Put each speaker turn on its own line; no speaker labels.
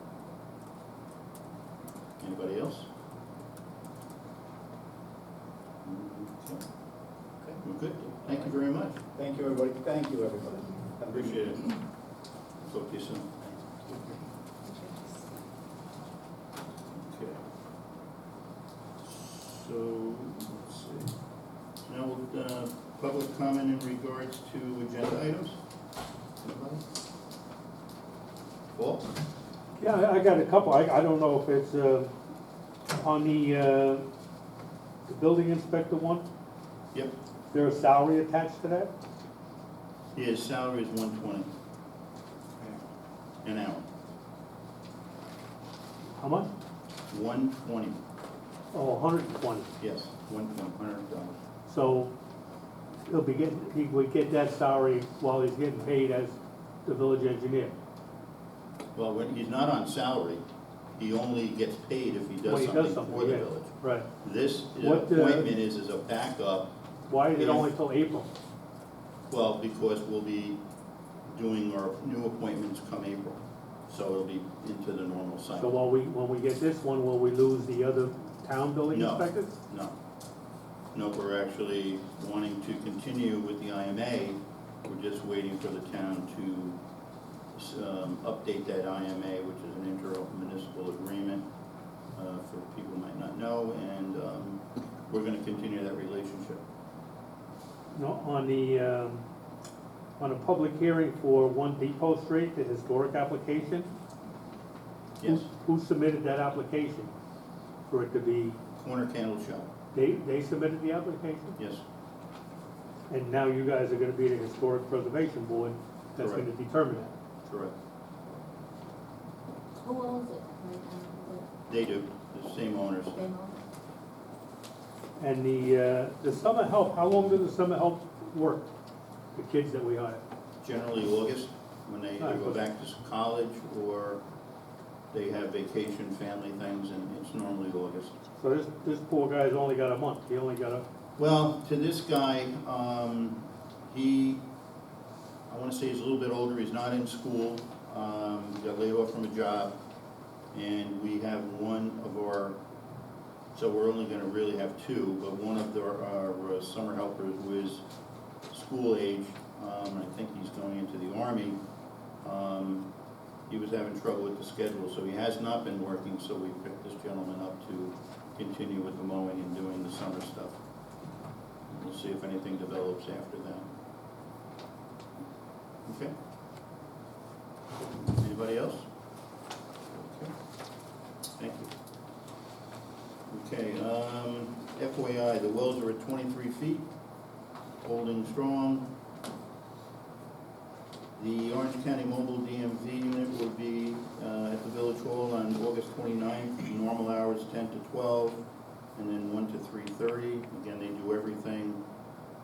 Anybody else? Mm-hmm. Okay, Okay, well, good, thank you very much,
Thank you, everybody. Thank you, everybody. Have a good
appreciate it. Talk to you soon. Okay. So, let's see. Now, we'll, uh, public comment in regards to agenda items? Anybody? Paul?
Yeah, I- I got a couple, I, I don't know if it's, uh, on the, uh, the building inspector one,
Yep,
is there a salary attached to that?
his salary is one twenty an hour,
How much?
one twenty,
Oh, hundred and twenty,
yes, one twenty, hundred dollars.
so he'll be getting, he would get that salary while he's getting paid as the village engineer.
Well, when, he's not on salary, he only gets paid if he
Well,
does
he
something
does
for the
yeah,
village.
Right,
This
What, uh,
appointment is as a backup,
why is it
Yeah.
only till April?
well, because we'll be doing our new appointments come April. So it'll be into the normal
So
cycle.
while we, when we get this one, will we lose the other town building
No.
inspectors?
No. No, we're actually wanting to continue with the IMA. We're just waiting for the town to, um, update that IMA, which is an intermunicipal agreement, uh, for people who might not know, and, um, we're gonna continue that relationship.
No, on the, um, on a public hearing for One Depot Street, the historic application?
Yes,
Who who submitted that application for it to be,
corner candle shop,
they, they submitted the application?
yes,
And now you guys are gonna be the Historic Preservation Board that's gonna
Correct.
determine it.
correct.
Who owns it right now?
They do, the same owners.
Is it them?
And the, uh, the summer help, how long does the summer help work? The kids that we hire?
Generally August, when they either go
Alright, but-
back to s- college or they have vacation, family things, and it's normally August.
So this, this poor guy's only got a month, he only got a,
Well, to this guy, um, he, I wanna say he's a little bit older, he's not in school, um, got laid off from a job. And we have one of our, so we're only gonna really have two, but one of the- our uh, summer helpers who is school age, um, I think he's going into the army. Um, he was having trouble with the schedule, so he has not been working, so we picked this gentleman up to continue with the mowing and doing the summer stuff. We'll see if anything develops after that. Okay? Anybody else? Okay. Thank you. Okay, um, FYI, the wells are at twenty-three feet, holding strong. The Orange County Mobile DMV unit will be, uh, at the Village Hall on August 29th. normal hours ten to twelve and then one to three thirty. Again, they do everything